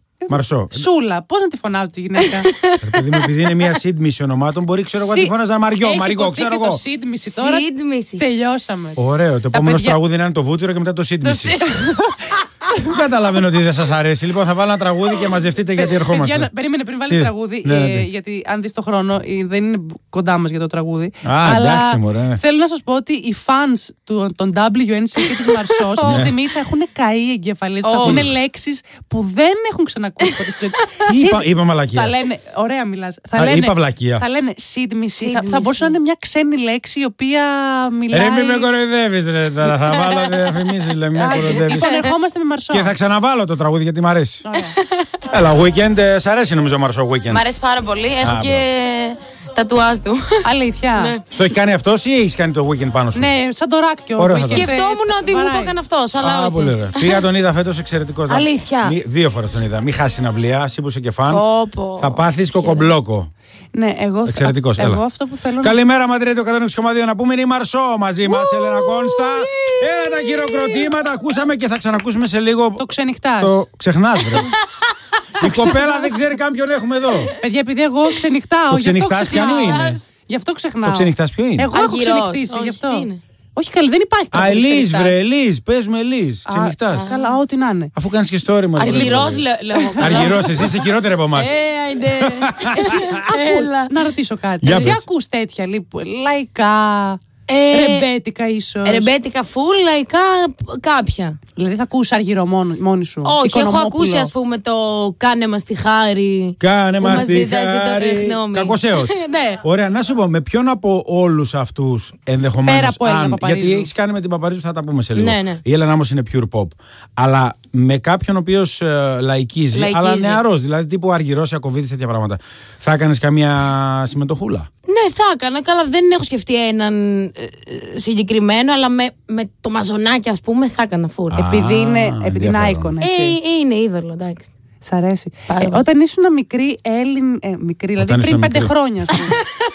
Μαρσό. Ε, Σούλα, πώ να τη φωνάζω τη γυναίκα. Ρε παιδί μου, επειδή είναι μια σύντμηση ονομάτων, μπορεί ξέρω εγώ να τη Συ- φώναζα Μαριό, Έχει Μαρικό, υποθεί ξέρω και Το εγώ. σύντμηση τώρα. Σύντμηση. Τελειώσαμε. Ωραίο. Το επόμενο παιδιά- τραγούδι να είναι το βούτυρο και μετά το σύντμηση. Δεν καταλαβαίνω ότι δεν σα αρέσει. Λοιπόν, θα βάλω ένα τραγούδι και μαζευτείτε γιατί Παιδιά, ερχόμαστε. ε, περίμενε πριν βάλει Τι, τραγούδι. ναι, ε, ναι. γιατί αν δει το χρόνο, ε, δεν είναι κοντά μα για το τραγούδι. Α, εντάξει, μωρέ, ναι. θέλω να σα πω ότι οι fans του, των WNC και τη Μαρσό Ναι. αυτή τη στιγμή θα έχουν καεί εγκεφαλή. Θα Όχι. πούνε λέξει που δεν έχουν ξανακούσει ποτέ στη ζωή τους. Τι Sid- είπα- είπα μαλακία. Θα λένε, ωραία μιλά. Α, Θα λένε, είπα βλακεία. Θα λένε σύντμηση. Θα, θα Σύντμηση. μπορούσε να είναι μια ξένη λέξη η οποία μιλάει. Ρε, μην Ε, με κοροϊδεύει, ρε τώρα. Θα βάλω διαφημίσει, λέει, μια Α, κοροϊδεύει. Λοιπόν, ερχόμαστε με Μαρσό. Και θα ξαναβάλω το τραγούδι γιατί μ' αρέσει. Ωραία. Έλα, weekend. ε, Σ' αρέσει νομίζω Μαρσό Μ' weekend. αρέσει πάρα πολύ. Έχω Α, και τατουάζ του. Ναι. Αλήθεια. Στο έχει κάνει αυτό ή έχει κάνει το weekend πάνω σου. Ναι, σαν το ράκιο. Ωραία θα Που ήταν. έχετε- Σκεφτόμουν ότι μου το βαράει. έκανε αυτό, αλλά Α, πολύ όχι. ωραία. Πήγα τον είδα φέτο εξαιρετικό. Αλήθεια. Δύο φορέ τον είδα. Μη χάσει την αυλία, σύπουσε και φαν. Πω, πω. Θα πάθει κοκομπλόκο. Ναι, εγώ, Εξαιρετικό. εγώ αυτό που θέλω να Καλημέρα, Μαντρέτο 106,2 να πούμε. Είναι η Μαρσό μαζί μα, Ελένα Κόνστα. Έλα τα χειροκροτήματα, ακούσαμε και θα ξανακούσουμε σε λίγο. το ξενυχτάς. Το ξεχνά, Η κοπέλα δεν ξέρει καν ποιον έχουμε εδώ. Παιδιά, επειδή εγώ ξενυχτάω. Το γι' αυτό ξενυχτάς ξεχνάω. ποιανού είναι? Γι' αυτό ξεχνάω. Το ξενυχτάς ποιο είναι? Εγώ έχω Αργυρός. ξενυχτήσει. Όχι, γι' τι αυτό. είναι? Όχι, καλή, δεν υπάρχει Α, τραγούδι Ελίζ, ξενυχτάς. βρε, Ελίζ, πε μου, Ελίζ. Α, Ξενυχτά. Καλά, ό,τι να είναι. Αφού κάνει και story μου. Αργυρό λέω εγώ. Αργυρό, εσύ είσαι χειρότερη από εμά. Ε, αιντε. Εσύ, Έλα. ακού, να ρωτήσω κάτι. Για Εσύ πες. ακούς τέτοια, λοιπόν, λαϊκά, Ε, ρεμπέτικα ίσως. Ρεμπέτικα φουλ, λαϊκά κάποια. Δηλαδή θα ακούς αργυρό μόνο- μόνη σου. Όχι, έχω Οικονομόπουλο. ακούσει α πούμε το Κάνε μα τη χάρη. Κάνε που μα μας τη ζητάει, ζητάει το χάρη. συγγνώμη. Κακοσέως. Ναι. Ωραία, να σου πω, με ποιον από όλου αυτού ενδεχομένω. Πέρα από Έλενα Παπαρίζου. Γιατί έχει κάνει με την Παπαρίζου, θα τα πούμε σε λίγο. Ναι, ναι. Η Έλενα όμω είναι pure pop. Αλλά με κάποιον ο οποίο λαϊκίζει, Λαϊκίζει. αλλά νεαρό, δηλαδή τύπου Αργυρό, Ιακοβίδη, τέτοια πράγματα. Θα έκανε καμία συμμετοχούλα. Ναι, θα έκανα. Καλά, δεν έχω σκεφτεί έναν ε, ε, συγκεκριμένο, αλλά με, με το μαζονάκι, α πούμε, θα έκανα φουλ. Α, Επειδή είναι, Α, επειδή είναι ενδιαφέρον. icon, Ε, έτσι. ε, είναι είδωλο, εντάξει. Σ' αρέσει. Πάρα Ε, πολύ. όταν ήσουν μικρή Έλλην. Ε, μικρή, δηλαδή ήσουν πριν πέντε μικρή. χρόνια, α πούμε.